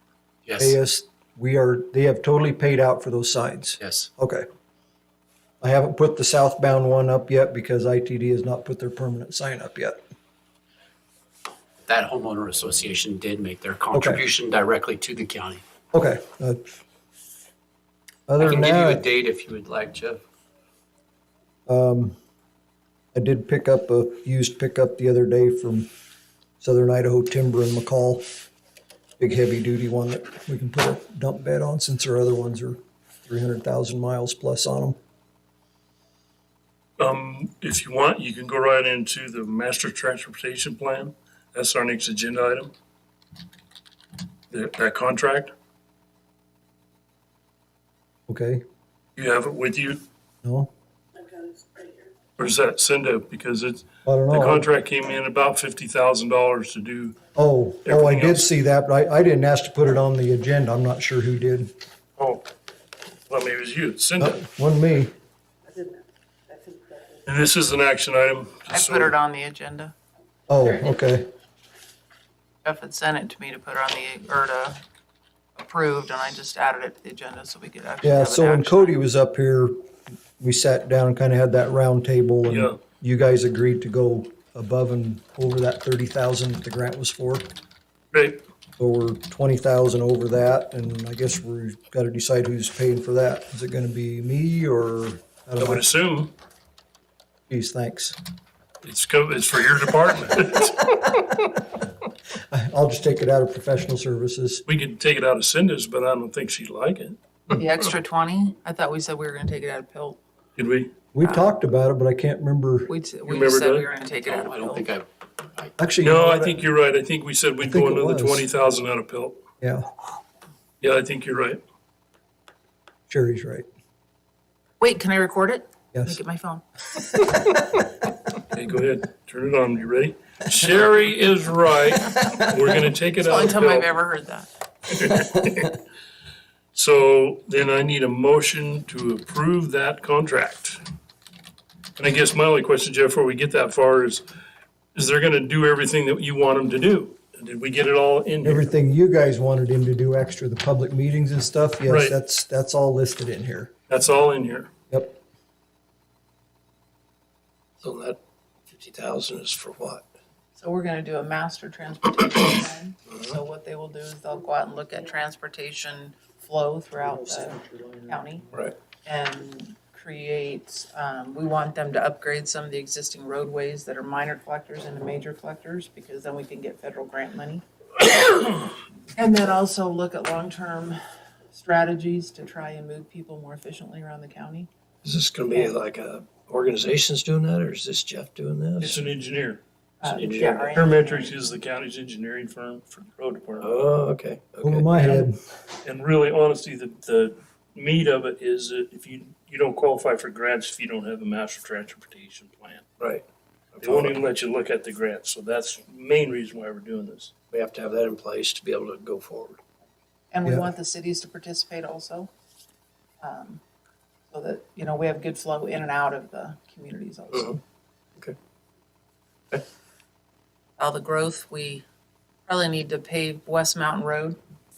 Yes, us? We are, they have totally paid out for those signs. yes. Okay. I haven't put the southbound one up yet because ITD has not put their permanent sign up yet. That homeowner association did make their contribution directly to the county. Okay. uh, I Other can than give you a that, date if you would like, Jeff. I did pick up a used pickup the other day from Southern Idaho Timber in McCall. Big heavy duty one that we can put a dump bed on since our other ones are three hundred thousand miles plus on them. Um, if you want, you can go right into the master transportation plan. That's our next agenda item. That, that contract, Okay, you have it with you, no, or is that send it? Because it's, I don't the know. contract came in about fifty thousand dollars to do. Oh, oh, I Everything did else. see that, but I, I didn't ask to put it on the agenda. I'm not sure who did. Oh, well, maybe it was you, send Uh, it. Wasn't me. And this is an action item. I put it on the agenda. Oh, okay, Jeff had sent it to me to put on the, or to approved, and I just added it to the agenda so we could actually yeah, have an so when action. Cody was up here, we sat down and kinda had that round table Yeah. and you guys agreed to go above and over that thirty thousand that the grant was for. Great, So we're twenty thousand over that, and I guess we've gotta decide who's paying for that. Is it gonna be me or, I I don't would know, assume geez, thanks. it's, co- it's for your department. I'll just take it out of professional services. We can take it out of Cinda's, but I don't think she'd like it. The extra twenty, I thought we said we were gonna take it out of pill. Did we? We talked about it, but I can't remember. We, t- we remember said we that? were gonna take it out No, I don't of pill. think I, Actually, No, I think you're right. I think we said I we'd think go it another was. twenty thousand out of Pelt. Yeah, Yeah, I think you're right. Sherry's right. Wait, can I record it? Yes. Look at my phone. Okay, go ahead. Turn it on. You ready? Sherry is right. We're gonna take it out Only of time I've Pelt. ever heard that. So then I need a motion to approve that contract. And I guess my only question, Jeff, before we get that far is, is they're gonna do everything that you want them to do? Did we get it all in here? Everything you guys wanted him to do extra, the public meetings and stuff, yes, Right. that's, that's all listed in here. That's all in here. Yep. So that fifty thousand is for what? So we're gonna do a master transportation plan. So what they will do is they'll go out and look at transportation flow throughout the county. Right. And create, um, we want them to upgrade some of the existing roadways that are minor collectors into major collectors because then we can get federal grant money. And then also look at long-term strategies to try and move people more efficiently around the county. Is this gonna be like a organization's doing that or is this Jeff doing It's this? an engineer. Uh, yeah, our Parametrics is the county's engineering firm for the road department. Oh, okay, Over okay. my head. And really honestly, the, the meat of it is that if you, you don't qualify for grants if you don't have a master transportation plan. Right. They won't even let you look at the grants, so that's the main reason why we're doing this. We have to have that in place to be able to go forward. And we Yeah. want the cities to participate also. um, So that, you know, we have good flow in and out of the communities also. Okay. All the growth, we probably need to pave West Mountain Road.